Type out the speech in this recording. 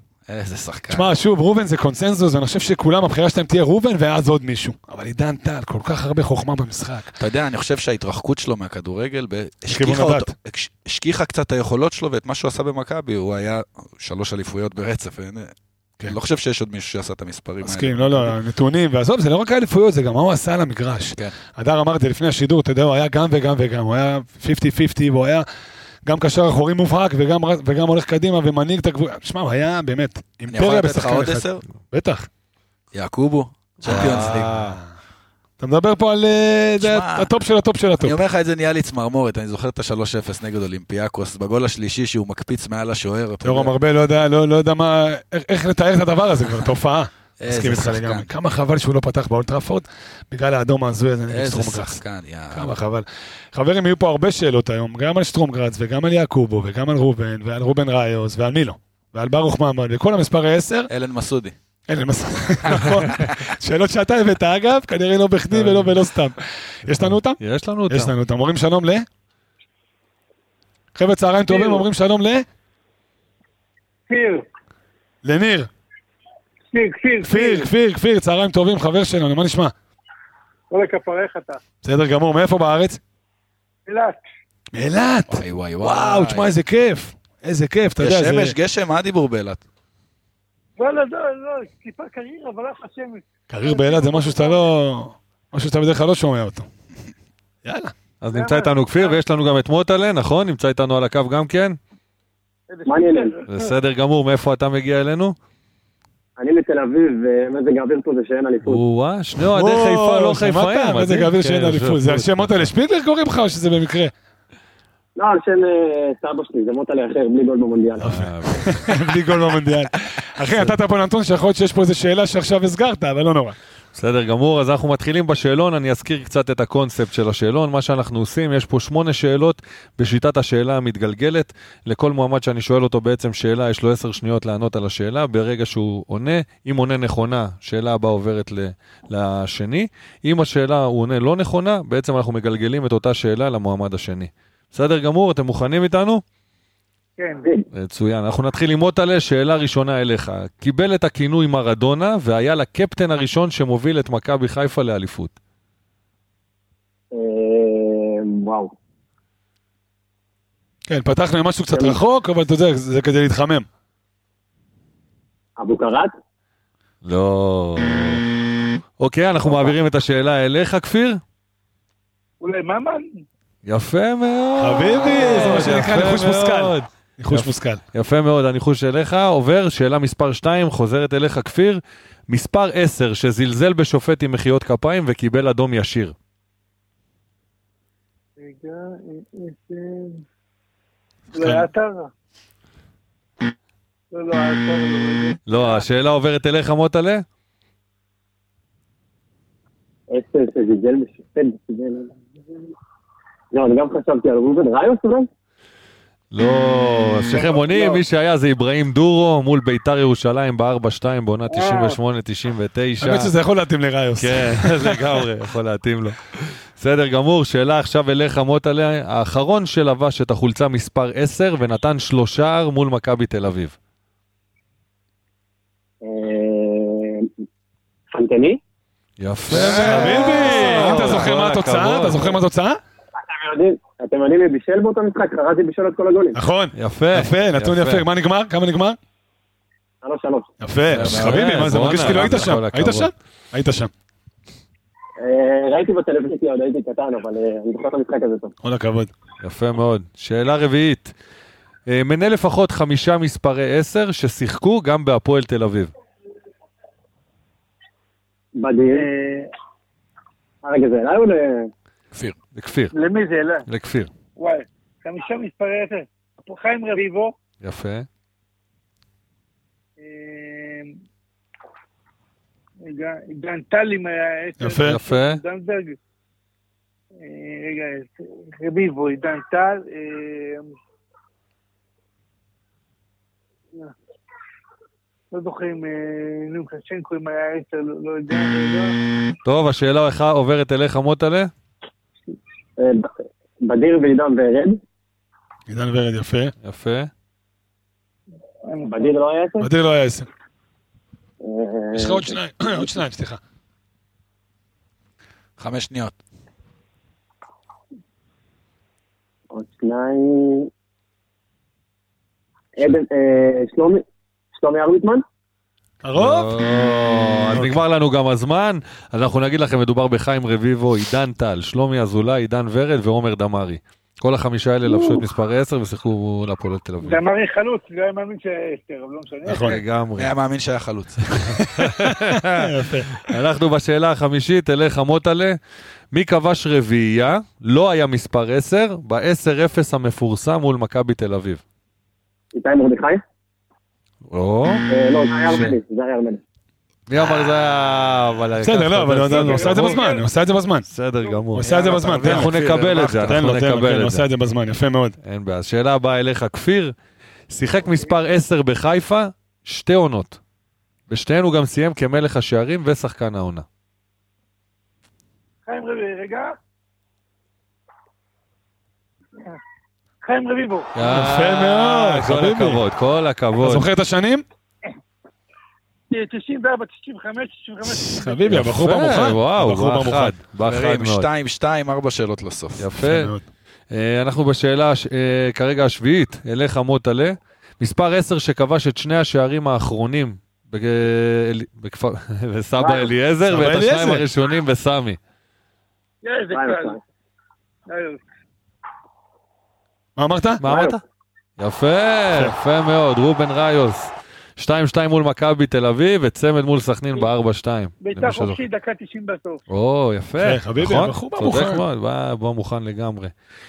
איזה שחקן. תשמע, שוב, ראובן זה קונצנזוס, ואני חושב שכולם, הבחירה שלהם תהיה ראובן ואז עוד מישהו. אבל עידן טל, כל כך הרבה חוכמה במשחק. אתה יודע, אני חושב שההתרחקות שלו מהכדורגל ב- לכיוון השכיחה אותו- הדת. הש- השכיחה קצת את היכולות שלו ואת מה שהוא עשה במכבי, הוא היה שלוש אליפויות ברצף. אין- כן. לא חושב שיש עוד מישהו שעשה את המספרים האלה. מסכים, לא, לא, נתונים, ועזוב, זה לא רק האליפויות, זה גם מה הוא עשה על המגרש. כן. הדר אמר את זה לפני השידור, אתה יודע, הוא היה גם וגם וגם, הוא היה 50-50, והוא היה גם קשר אחורי מובהק, וגם, וגם הולך קדימה ומנהיג את הגבול. שמע, הוא היה באמת אני יכול אימפריה לתת לך בשחקן עוד אחד. עשר? בטח. אה. יעקובו, צ'מפיונס ליג. אתה מדבר פה על אה, זה שמע, הטופ של הטופ של אני הטופ. אומר לך, את זה נהיה לי צמרמורת, אני זוכר את ה-3-0 נגד אולימפיאקוס, בגול השלישי שהוא מקפיץ מעל השוער. אתה יורם יודע. ארבל לא יודע, לא, לא יודע מה, איך, איך לתאר את הדבר הזה כבר, תופעה. איזה מסכים איתך שחקן. לגמרי. כמה חבל שהוא לא פתח באולטראפורד, בגלל האדום ההזוי הזה נגד איזה סטרומגרץ. שחקן, יאללה. כמה חבל. חברים, יהיו פה הרבה שאלות היום, גם על שטרום גרץ וגם על יעקובו וגם על רובן ועל רובן ראיוס ועל מילו. ועל ברוך מעמד, וכל המספר 10, אלן מסודי. אין לי מסע, נכון. שאלות שאתה הבאת אגב, כנראה לא בכדי ולא ולא סתם. יש לנו אותם? יש לנו אותם. יש לנו אותם. אומרים שלום ל... חבר'ה צהריים טובים, אומרים שלום ל... כפיר, לניר. כפיר, כפיר, כפיר, כפיר, כפיר, צהריים טובים, חבר שלנו, מה נשמע? כל הכפרך אתה. בסדר גמור, מאיפה בארץ? אילת, מאילת. וואי וואי וואו, תשמע, איזה כיף. איזה כיף, אתה יש יודע, זה... שמש, גשם, מה הדיבור באילת? וואלה, לא, לא, טיפה קריירה, אבל אף השם, קריר באילת זה משהו שאתה לא... משהו שאתה בדרך כלל לא שומע אותו. יאללה. אז נמצא איתנו כפיר, ויש לנו גם את מוטלה, נכון? נמצא איתנו על הקו גם כן? מעניין, בסדר גמור, מאיפה אתה מגיע אלינו? אני מתל אביב, ומזג האוויר פה זה שאין אליפות. או-אה, שני אוהדי חיפה, לא חיפאים. איזה מדהים. גביר כן, שאין אליפות. זה על שם מוטה לשפיגלר קוראים לך או שזה במקרה? לא, על שם אה, סבא שלי, זה מוטה לאחר, בלי גול במונדיאל. אה, בלי גול במונדיאל. אחי, נתת פה נתון שיכול להיות שיש פה איזו שאלה שעכשיו הסגרת, אבל לא נורא. בסדר גמור, אז אנחנו מתחילים בשאלון, אני אזכיר קצת את הקונספט של השאלון, מה שאנחנו עושים, יש פה שמונה שאלות בשיטת השאלה המתגלגלת, לכל מועמד שאני שואל אותו בעצם שאלה, יש לו עשר שניות לענות על השאלה, ברגע שהוא עונה, אם עונה נכונה, שאלה הבאה עוברת ל- לשני, אם השאלה הוא עונה לא נכונה, בעצם אנחנו מגלגלים את אותה שאלה למועמד השני. בסדר גמור, אתם מוכנים איתנו? כן. מצוין, אנחנו נתחיל עם מוטלה, שאלה ראשונה אליך. קיבל את הכינוי מרדונה והיה לקפטן הראשון שמוביל את מכבי חיפה לאליפות. אה, וואו. כן, פתחנו עם משהו קצת רחוק, אבל אתה יודע, זה כדי להתחמם. אבו קראט? לא. אוקיי, אנחנו מעבירים את השאלה אליך, כפיר? אולי ממן? יפה מאוד. חביבי, זה מה שנקרא יפה ניחוש מאוד. מושכל. ניחוש מושכל. יפה מאוד, הניחוש אליך עובר, שאלה מספר 2 חוזרת אליך, כפיר. מספר 10 שזלזל בשופט עם מחיאות כפיים וקיבל אדום ישיר. רגע, אה, אה, אה. אולי עטרה. לא, לא, עטרה לא. רגע. לא, השאלה עוברת אליך, מוטלה? עשר שזיזל ושופט וזיזל. לא, אני גם חשבתי על ראובן ראיוס אולי? לא, אה, אז שניכם לא. עונים, מי שהיה זה אברהים דורו מול ביתר ירושלים ב-4-2 בעונה 98-99. האמת שזה יכול להתאים לראיוס. כן, לגמרי, יכול להתאים לו. בסדר גמור, שאלה עכשיו אליך מוטלה, האחרון שלבש את החולצה מספר 10 ונתן שלושה מול מכבי תל אביב. אה, פנטני? יפה. אה, אה, חביבי, אם אתה זוכר מה התוצאה, אתה זוכר מה התוצאה? אתם יודעים- אתם יודעים מי בישל באותו משחק? קראתי בישל את כל הגולים. נכון. יפה. יפה, נתון יפה. מה נגמר? כמה נגמר? שלוש שלוש. יפה. יפה, חביבי, מה זה בואנה, מרגיש כאילו היית כל שם? היית הכבוד. שם? היית שם. אה, ראיתי בטלוויזיה, עוד הייתי קטן, אבל אה, אני זוכר את המשחק הזה טוב. כל הכבוד. יפה מאוד. שאלה רביעית, אה, מנה לפחות חמישה מספרי 10 ששיחקו גם בהפועל תל אביב. מדהים. אה, רגע, זה אליי או ל... כפיר. לכפיר, למי זה אלה? לכפיר. וואי, חמישה מספרי עשר. חיים רביבו. יפה. אה, רגע, עידן טלים היה עשר. יפה. יפה. דנברג. אה, רגע, אה, רביבו, עידן טל. אה, אה, לא זוכר אם אה, נו, קשנקו, אם היה עשר, לא לא יודע, לא יודע. טוב, השאלה איך- עוברת אליך, מוטלה. אה, ב- בדיר ועידן וארד? עידן ורד, יפה. יפה. בדיר לא היה עשר? בדיר לא היה עשר. אה, יש לך עוד שניים, עוד שניים, סליחה. חמש שניות. עוד שניים... עדן, אה, שלומי, שלומי ארליטמן? אה, קרוב? או, לא, אז נגמר לנו גם הזמן, אז אנחנו נגיד לכם, מדובר בחיים רביבו, עידן טל, שלומי אזולאי, עידן ורד ועומר דמארי. כל החמישה האלה לבשו את מספר 10 ושיחקו להפועל תל אביב. דמרי חלוץ, לא היה מאמין שהיה עשר, אבל לא אה, משנה. נכון. לגמרי. היה מאמין שהיה חלוץ. אנחנו בשאלה החמישית, אליך מוטלה. מי כבש רביעייה, לא היה מספר 10, ב-10-0 המפורסם מול מכבי תל אביב. איתי מרדכי? או, אה, לא, זה היה ארמני, זה היה ארמני. מי אמר זה היה... אבל בסדר, לקחת לא, את אבל בסדר הוא עשה את זה גמור. בזמן, הוא עשה את זה בזמן. בסדר גמור. הוא עשה את זה בזמן, תן לו. אנחנו נקבל את זה, תן אנחנו לו, תן לו, כן, נקבל הוא את זה. עשה את זה בזמן, יפה מאוד. אין בעיה. שאלה הבאה אליך, כפיר. שיחק מספר 10 בחיפה, שתי עונות. בשתיהן הוא גם סיים כמלך השערים ושחקן העונה. חיים רביבו, רגע. חיים רביבו, יפה מאוד, אה, כל חביבי. הכבוד, כל אתה הכבוד. זוכר את השנים? 94, 95, 95. חביבי, הבחור יפה, במוכן. וואו, הבחור באחד, במוכן. באחד חברים, מאוד. שתיים, שתיים, ארבע שאלות לסוף. יפה. אה, אנחנו בשאלה הש- אה, כרגע השביעית, אליך מוטלה. מספר 10 שכבש את שני השערים האחרונים בג- אל- בכפר- בסבא אליעזר, סבא ואת השניים אליעזר. הראשונים בסמי. איזה מה קל. יפה? אה, מה אמרת? מה אמרת? יפה, יפה מאוד, רובן ריוס. 2-2 מול מכבי תל אביב, וצמד מול סכנין ב-4-2. בעיטה חופשית, דקה 90 בסוף. או, יפה, יפה, כן, חביבי, נכון? הבחור בא צודק מוכן. מאוד, בא- בא מוכן לגמרי.